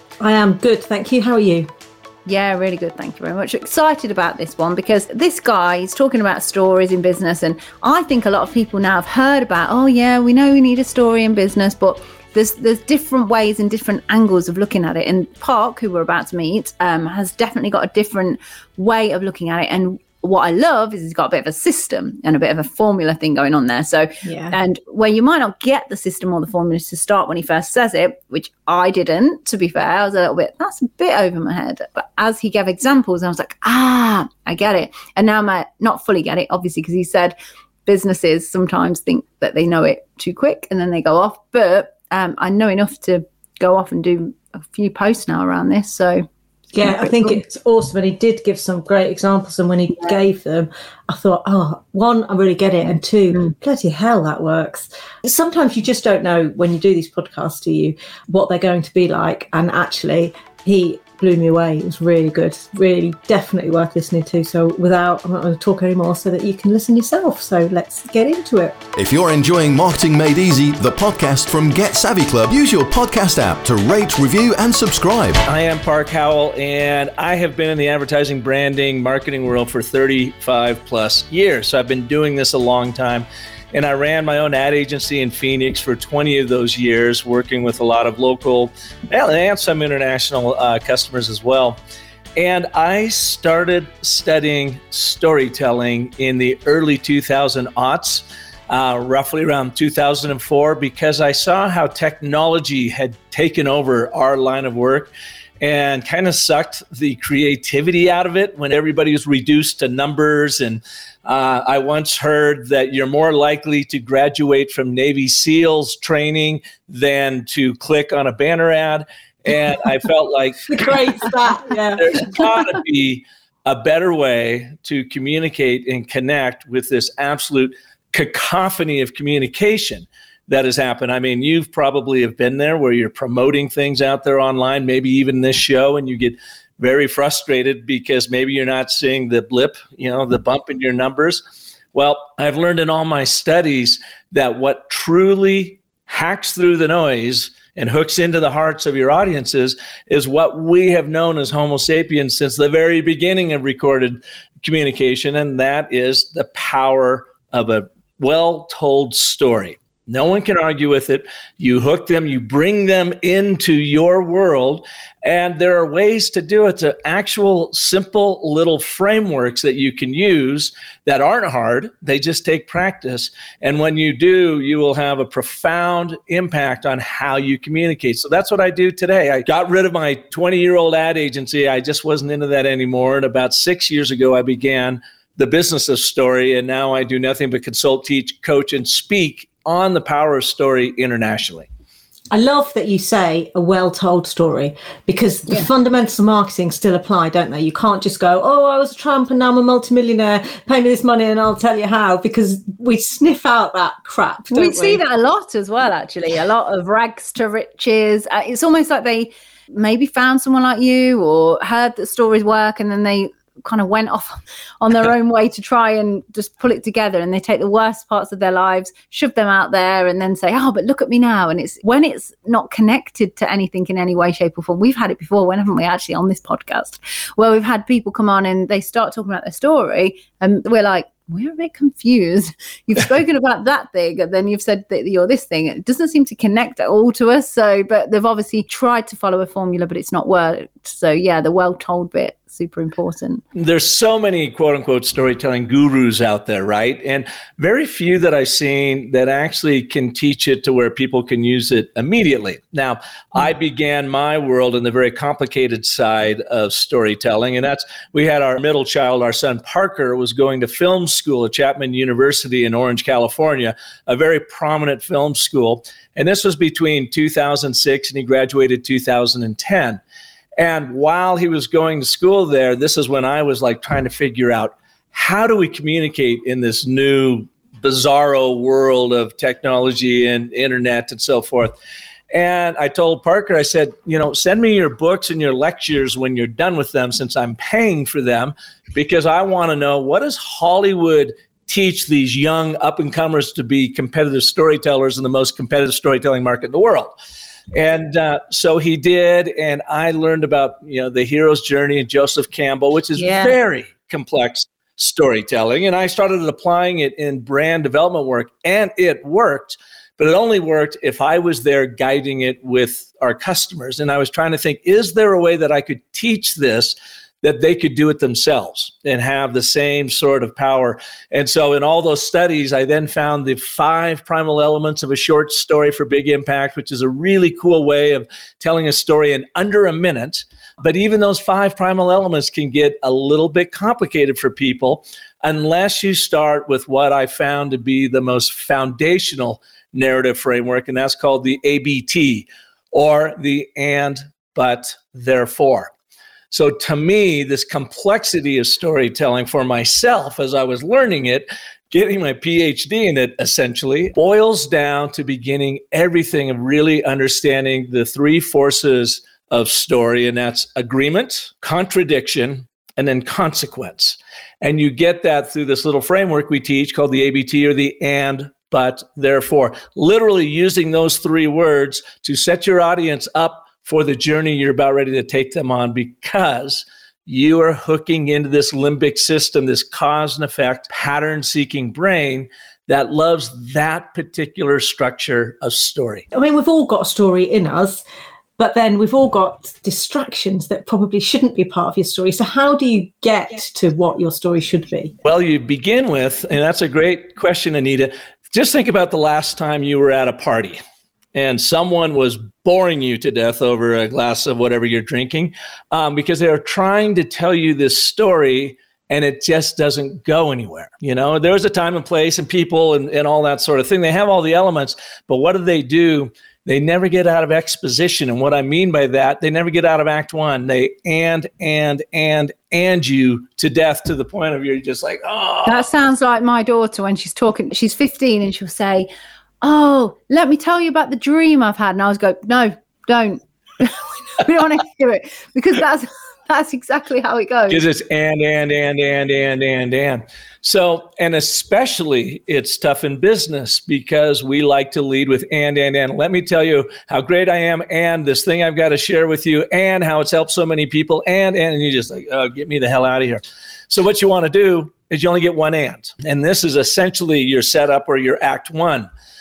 I am good, thank you. How are you? Yeah, really good. Thank you very much. Excited about this one because this guy is talking about stories in business. And I think a lot of people now have heard about, oh, yeah, we know we need a story in business, but there's there's different ways and different angles of looking at it. And Park, who we're about to meet, um, has definitely got a different way of looking at it. And what I love is he's got a bit of a system and a bit of a formula thing going on there. So, yeah. and where you might not get the system or the formula to start when he first says it, which I didn't, to be fair, I was a little bit, that's a bit over my head. But as he gave examples, I was like, ah, I get it. And now I might not fully get it, obviously, because he said businesses sometimes think that they know it too quick and then they go off. But um, I know enough to go off and do a few posts now around this. So, yeah, I think it's awesome. And he did give some great examples. And when he yeah. gave them, I thought, oh, one, I really get it. And two, mm. bloody hell, that works. Sometimes you just don't know when you do these podcasts do you what they're going to be like. And actually, he blew me away. It was really good, really definitely worth listening to. So, without, I'm not going to talk anymore so that you can listen yourself. So, let's get into it. If you're enjoying Marketing Made Easy, the podcast from Get Savvy Club, use your podcast app to rate, review, and subscribe. I am Park Howell, and I have been in the advertising, branding, marketing world for 35 plus years. So, I've been doing this a long time. And I ran my own ad agency in Phoenix for 20 of those years, working with a lot of local and some international uh, customers as well. And I started studying storytelling in the early 2000 aughts, uh, roughly around 2004, because I saw how technology had taken over our line of work and kind of sucked the creativity out of it when everybody was reduced to numbers and uh, I once heard that you're more likely to graduate from Navy SEALs training than to click on a banner ad. And I felt like great stuff. Yeah. there's got to be a better way to communicate and connect with this absolute cacophony of communication that has happened. I mean, you've probably have been there where you're promoting things out there online, maybe even this show, and you get very frustrated because maybe you're not seeing the blip, you know, the bump in your numbers. Well, I've learned in all my studies that what truly hacks through the noise and hooks into the hearts of your audiences is what we have known as Homo sapiens since the very beginning of recorded communication, and that is the power of a well told story. No one can argue with it. You hook them, you bring them into your world, and there are ways to do it to actual simple little frameworks that you can use that aren't hard. They just take practice. And when you do, you will have a profound impact on how you communicate. So that's what I do today. I got rid of my 20 year old ad agency. I just wasn't into that anymore. And about six years ago, I began the business of story. And now I do nothing but consult, teach, coach, and speak on the power of story internationally. I love that you say a well told story because the yeah. fundamentals of marketing still apply, don't they? You can't just go, oh, I was a Trump and now I'm a multimillionaire, pay me this money and I'll tell you how, because we sniff out that crap. we, we see that a lot as well, actually. A lot of rags to riches. Uh, it's almost like they maybe found someone like you or heard that stories work and then they kind of went off on their own way to try and just pull it together and they take the worst parts of their lives shove them out there and then say oh but look at me now and it's when it's not connected to anything in any way shape or form we've had it before when haven't we actually on this podcast where we've had people come on and they start talking about their story and we're like we're a bit confused. You've spoken about that thing, and then you've said that you're this thing. It doesn't seem to connect at all to us. So, but they've obviously tried to follow a formula, but it's not worked. So, yeah, the well told bit super important. There's so many quote unquote storytelling gurus out there, right? And very few that I've seen that actually can teach it to where people can use it immediately. Now, mm-hmm. I began my world in the very complicated side of storytelling, and that's we had our middle child, our son Parker, was going to film school at Chapman University in Orange, California, a very prominent film school. And this was between 2006 and he graduated 2010. And while he was going to school there, this is when I was like trying to figure out how do we communicate in this new bizarro world of technology and internet and so forth. And I told Parker, I said, you know, send me your books and your lectures when you're done with them, since I'm paying for them, because I want to know what does Hollywood teach these young up and comers to be competitive storytellers in the most competitive storytelling market in the world. And uh, so he did, and I learned about you know the hero's journey and Joseph Campbell, which is yeah. very complex storytelling. And I started applying it in brand development work, and it worked. But it only worked if I was there guiding it with our customers. And I was trying to think, is there a way that I could teach this that they could do it themselves and have the same sort of power. And so, in all those studies, I then found the five primal elements of a short story for big impact, which is a really cool way of telling a story in under a minute. But even those five primal elements can get a little bit complicated for people unless you start with what I found to be the most foundational narrative framework, and that's called the ABT or the and, but, therefore. So to me, this complexity of storytelling for myself as I was learning it, getting my PhD in it essentially, boils down to beginning everything of really understanding the three forces of story, and that's agreement, contradiction, and then consequence. And you get that through this little framework we teach called the ABT or the and, but, therefore. Literally using those three words to set your audience up for the journey you're about ready to take them on because you are hooking into this limbic system, this cause and effect pattern seeking brain that loves that particular structure of story. I mean, we've all got a story in us, but then we've all got distractions that probably shouldn't be part of your story. So, how do you get to what your story should be? Well, you begin with, and that's a great question, Anita. Just think about the last time you were at a party and someone was boring you to death over a glass of whatever you're drinking um, because they are trying to tell you this story and it just doesn't go anywhere. You know, there's a time and place and people and, and all that sort of thing. They have all the elements, but what do they do? They never get out of exposition. And what I mean by that, they never get out of act one. They and, and, and, and you to death to the point of you're just like, oh. That sounds like my daughter when she's talking. She's 15 and she'll say, oh, let me tell you about the dream I've had. And I was go, no, don't. we don't want to hear it because that's that's exactly how it goes. Because it's and and and and and and and. So and especially it's tough in business because we like to lead with and and and. Let me tell you how great I am and this thing I've got to share with you and how it's helped so many people and and, and you just like oh get me the hell out of here. So what you want to do is you only get one and, and this is essentially your setup or your act one